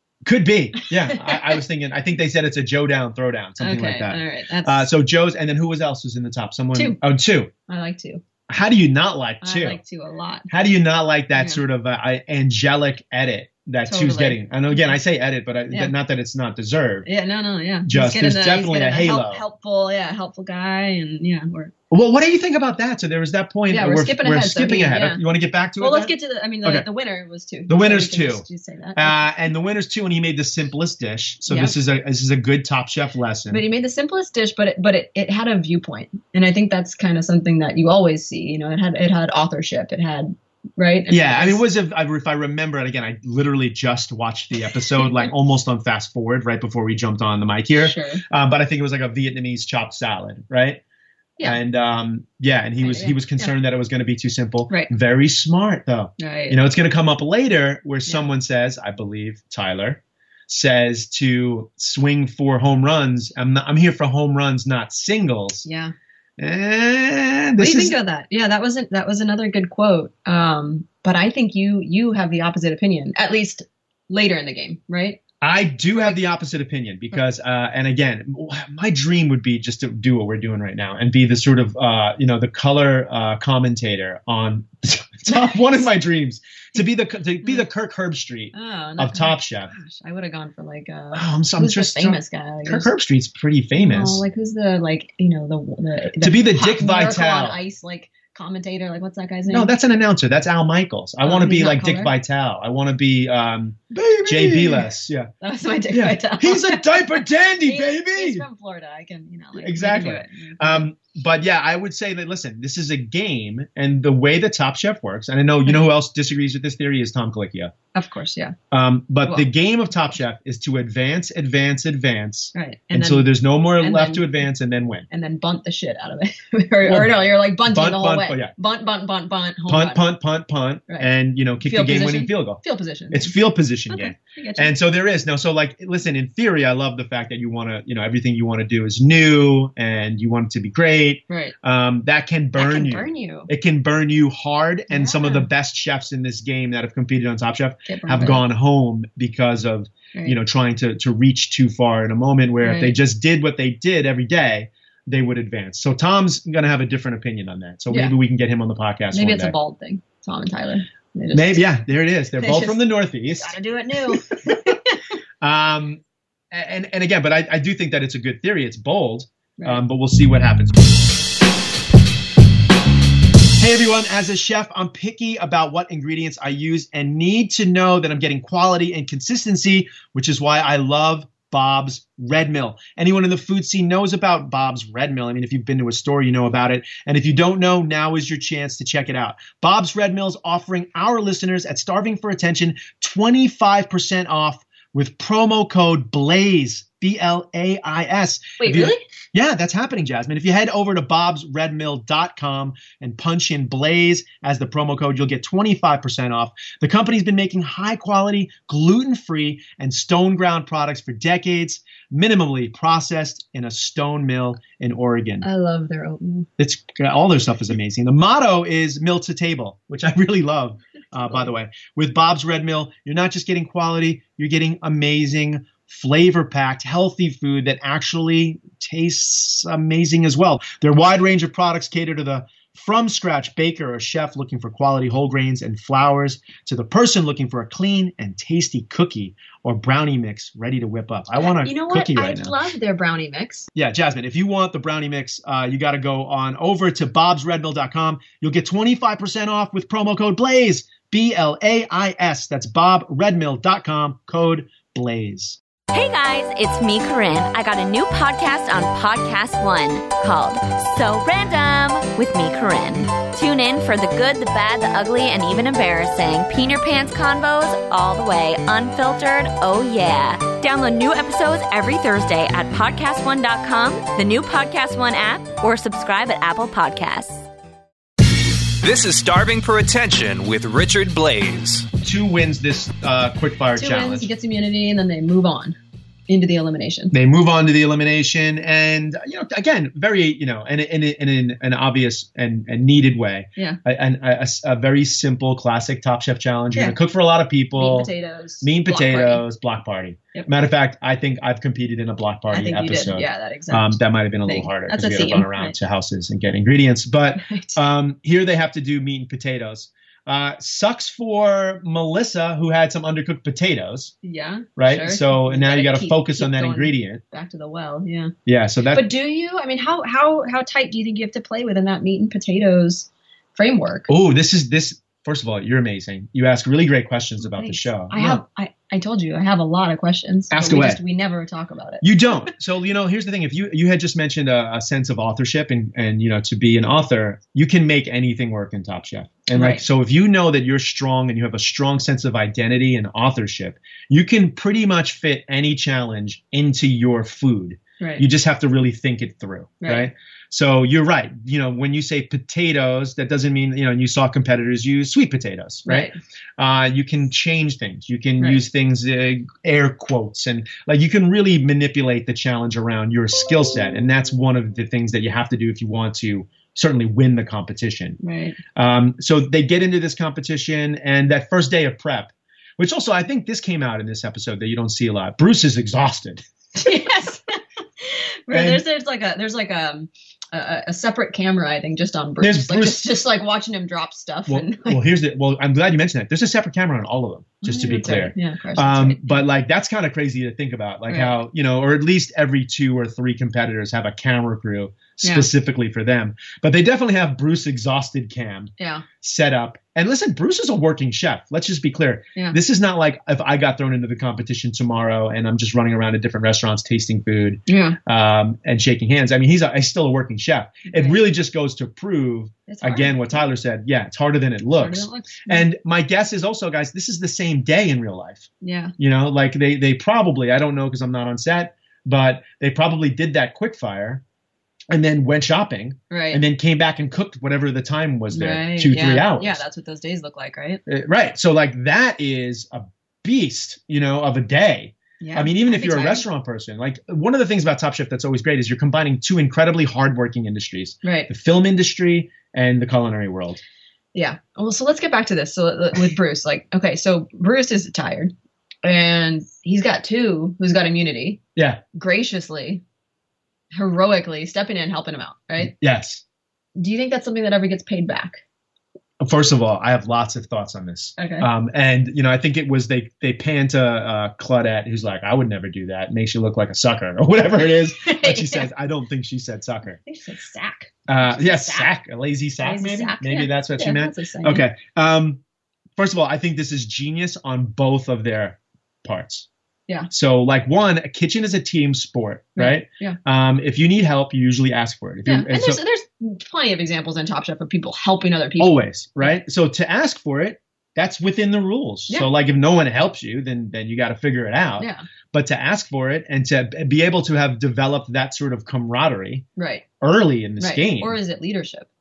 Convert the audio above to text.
Could be, yeah. I, I was thinking. I think they said it's a Joe down, throw down, something okay, like that. all right. That's Uh, so Joe's, and then who was else was in the top? Someone. Two. Oh, two. I like two. How do you not like I two? like two a lot. How do you not like that Yeah. sort of uh, I- angelic edit that two's Totally. getting? And again, I say edit, but I, Yeah. not that it's not deserved. Yeah, no, no, yeah. He's Just- getting there's the- he's definitely getting a the help- halo. helpful, yeah, helpful guy, and yeah, we're Well, what do you think about that? So there was that point. Yeah, we're skipping we're ahead, so skipping we- ahead. yeah. You want to get back to well. it? Let's then? get to the. I mean, the, Okay. the winner was two. The winner's We can two. Just, just say that. Uh, and the winner's two, and he made the simplest dish. So Yeah. this is a this is a good Top Chef lesson. but he made the simplest dish, but it, but it, it had a viewpoint, and I think that's kind of something that you always see. You know, it had it had authorship. It had right. And yeah, I mean, it was a, I- if I remember it again, I literally just watched the episode, like almost on fast forward, right before we jumped on the mic here. sure. Um, but I think it was like a Vietnamese chopped salad, right? Yeah. And um, yeah, and he was he Yeah, was concerned that it was going to be too simple. Right. Very smart though. Right. You know, it's going to come up later where someone says, I believe Tyler says to swing for home runs. I'm not, I'm here for home runs, not singles. yeah. And What do this you is think of that? Yeah, that wasn't that was another good quote. Um, but I think you you have the opposite opinion, at least later in the game, right? I do have the opposite opinion because, Hmm. uh, and again, my dream would be just to do what we're doing right now and be the sort of, uh, you know, the color uh, commentator on top. One of my dreams to be the to be Hmm. the Kirk Herbstreit Oh, not of Top Chef. Gosh, I would have gone for like Oh, uh, I'm so I'm who's the just famous guy? Like, Kirk who's- Herbstreit's pretty famous. Oh, like who's the like you know the the, To be the hot Dick Miracle Vitale. on ice like commentator like what's that guy's name? no, that's an announcer. That's Al Michaels. I Oh, want to he's be not like Dick color? Vitale. I want to be um, Jay Belis. Yeah, that was my Dick yeah. Vitale. He's a diaper dandy, He's- baby. He's from Florida. I can you know like I can Exactly. do it. Um, but yeah, I would say that listen, this is a game, and the way the Top Chef works, and I know you know who else disagrees with this theory is Tom Colicchio. of course, yeah, Um, but the Well- game of Top Chef is to advance, advance, advance right. And until then there's no more and left then- to advance, and then win. and then bunt the shit out of it, or, Well, or no, you're like bunting bunt, the whole bunt, way. but yeah. Bunt, bunt, bunt, bunt, home Punt, run. punt, punt, punt, Right. and you know kick Field the game-winning position? field goal. field position. It's field position okay. game. I get you. And so there is no. So like, listen. In theory, I love the fact that you want to, you know, everything you want to do is new, and you want it to be great. right, Um, that can burn that can you. burn you. It can burn you hard, and some of the Yeah. best chefs in this game that have competed on Top Chef Get burned have by it. gone home because of Right. you know trying to to reach too far in a moment where if they Right. just did what they did every day, they would advance. So Tom's going to have a different opinion on that. So Yeah. maybe we can get him on the podcast. Maybe one it's day. a bald thing. Tom and Tyler. They just Maybe yeah, there it is. They're They both just- from the Northeast. Gotta do it new. Um, and and again, but I, I do think that it's a good theory. It's bold, Right. um, but we'll see what happens. Hey everyone, as a chef, I'm picky about what ingredients I use and need to know that I'm getting quality and consistency, which is why I love Bob's Red Mill. Anyone in the food scene knows about Bob's Red Mill. I mean, if you've been to a store, you know about it. And if you don't know, now is your chance to check it out. Bob's Red Mill is offering our listeners at Starving for Attention 25% off with promo code BLAZE, B L A I S. Wait, If you- really? Yeah, that's happening, Jasmine. If you head over to bobsredmill.com and punch in Blaze as the promo code, you'll get 25% off. The company's been making high quality, gluten free, and stone ground products for decades, minimally processed in a stone mill in Oregon. I love their oatmeal. It's all their stuff is amazing. The motto is "Mill to Table," which I really love. Uh, by the way, with Bob's Red Mill, you're not just getting quality; you're getting amazing, flavor-packed, healthy food that actually tastes amazing as well. Their wide range of products cater to the From scratch baker or chef looking for quality whole grains and flours to the person looking for a clean and tasty cookie or brownie mix ready to whip up. I want a You know what? cookie right I now. love their brownie mix. Yeah, Jasmine, if you want the brownie mix, uh, you got to go on over to bobsredmill.com. You'll get 25% off with promo code BLAZE, B L A I S. That's bobredmill.com, code BLAZE. Hey guys, it's me, Corinne. I got a new podcast on Podcast One called So Random with me, Corinne. Tune in for the good, the bad, the ugly, and even embarrassing. Peen your pants convos all the way, unfiltered. Oh yeah. Download new episodes every Thursday at podcastone.com, the new Podcast One app, or subscribe at Apple Podcasts. This is Starving for Attention with Richard Blaze. Two wins this uh, quickfire Two challenge. wins, he gets immunity, and then they move on into the elimination. they move on to the elimination, and you know, again, very you know, in in in, in an obvious and, and needed way, Yeah. A- and a, a s- a very simple, classic Top Chef challenge. You're Yeah. gonna cook for a lot of people. mean potatoes. Mean block party. potatoes, block party. Yep. Matter of fact, I think I've competed in a block I party think episode. you did. Yeah, that exactly. Um, that might have been a little Thing. harder That's because we a had to run scene, around right. to houses and get ingredients. But Right. um, here they have to do meat and potatoes. Uh, sucks for Melissa who had some undercooked potatoes, yeah. right? sure. So now you gotta got to keep- focus keep on that going. ingredient. Back to the well. Yeah. Yeah. So that But do you? I mean, how how how tight do you think you have to play within that meat and potatoes framework? oh, this is this. First of all, you're amazing. You ask really great questions about the Thanks. show. I No. have I, I told you I have a lot of questions. Ask but we away. Just, we never talk about it. You don't. So you know, here's the thing: if you you had just mentioned a, a sense of authorship and and you know to be an author, you can make anything work in Top Chef. And like Right. so, if you know that you're strong and you have a strong sense of identity and authorship, you can pretty much fit any challenge into your food. right. You just have to really think it through, right? Right. So you're right. You know, when you say potatoes, that doesn't mean you know. And you saw competitors use sweet potatoes, right? uh, you can change things you can Right. use things uh, air quotes and like you can really manipulate the challenge around your skill set and that's one of the things that you have to do if you want to certainly win the competition Right. um, so they get into this competition and that first day of prep which also i think this came out in this episode that you don't see a lot bruce is exhausted yes. Where And- there's there's like a there's like a a, a separate camera I think just on Bruce, There's like Bruce- Just, just like watching him drop stuff well, and like, well here's the well i'm glad you mentioned that there's a separate camera on all of them just to be That's clear right. Yeah, of course. that's Um, right. but like that's kind of crazy to think about, like Right. how you know, or at least every two or three competitors have a camera crew Yeah. specifically for them. But they definitely have Bruce exhausted cam yeah, set up. And listen, Bruce is a working chef. Let's just be clear. Yeah. This is not like if I got thrown into the competition tomorrow and I'm just running around to different restaurants tasting food yeah. um, and shaking hands. I mean, he's, a, he's still a working chef. It Right. really just goes to prove It's hard. again what Tyler said. Yeah, it's harder than it Harder looks. than it looks. And my guess is also, guys, this is the same day in real life. yeah, You know, like they they probably I don't know because I'm not on set, but they probably did that quick fire, and then went shopping, right. and then came back and cooked whatever the time was there, Right, two yeah. three hours. Yeah, that's what those days look like, right? Uh, right. So like that is a beast, you know, of a day. Yeah. I mean, even if Happy you're a time. restaurant person, like one of the things about Top Chef that's always great is you're combining two incredibly hardworking industries: right. the film industry and the culinary world. Yeah. Well, so let's get back to this. So uh, with Bruce, like, okay, so Bruce is tired, and he's got two who's got immunity, Yeah. graciously, heroically stepping in, helping him out. Right? Yes. Mm-hmm. Do you think that's something that ever gets paid back? First of all, I have lots of thoughts on this. Okay. Um, and you know, I think it was they they pan to uh, Claudette, who's like, "I would never do that. Makes you look like a sucker, or whatever it is." But she Yeah. says, "I don't think she said sucker." I think she said sack. Uh, She said yeah, sack. sack, a lazy sack, Lazy maybe. sack, Maybe yeah. that's what she Yeah, meant. that's a saying. Okay. Um, first of all, I think this is genius on both of their parts. Yeah. So, like, one, a kitchen is a team sport, right? Yeah. Um, if you need help, you usually ask for it. If Yeah. you And, and so- there's there's plenty of examples in Top Chef of people helping other people. always right so to ask for it that's within the rules Yeah. so like if no one helps you then then you got to figure it out Yeah. but to ask for it and to b- be able to have developed that sort of camaraderie Right. early in this right. game Or is it leadership?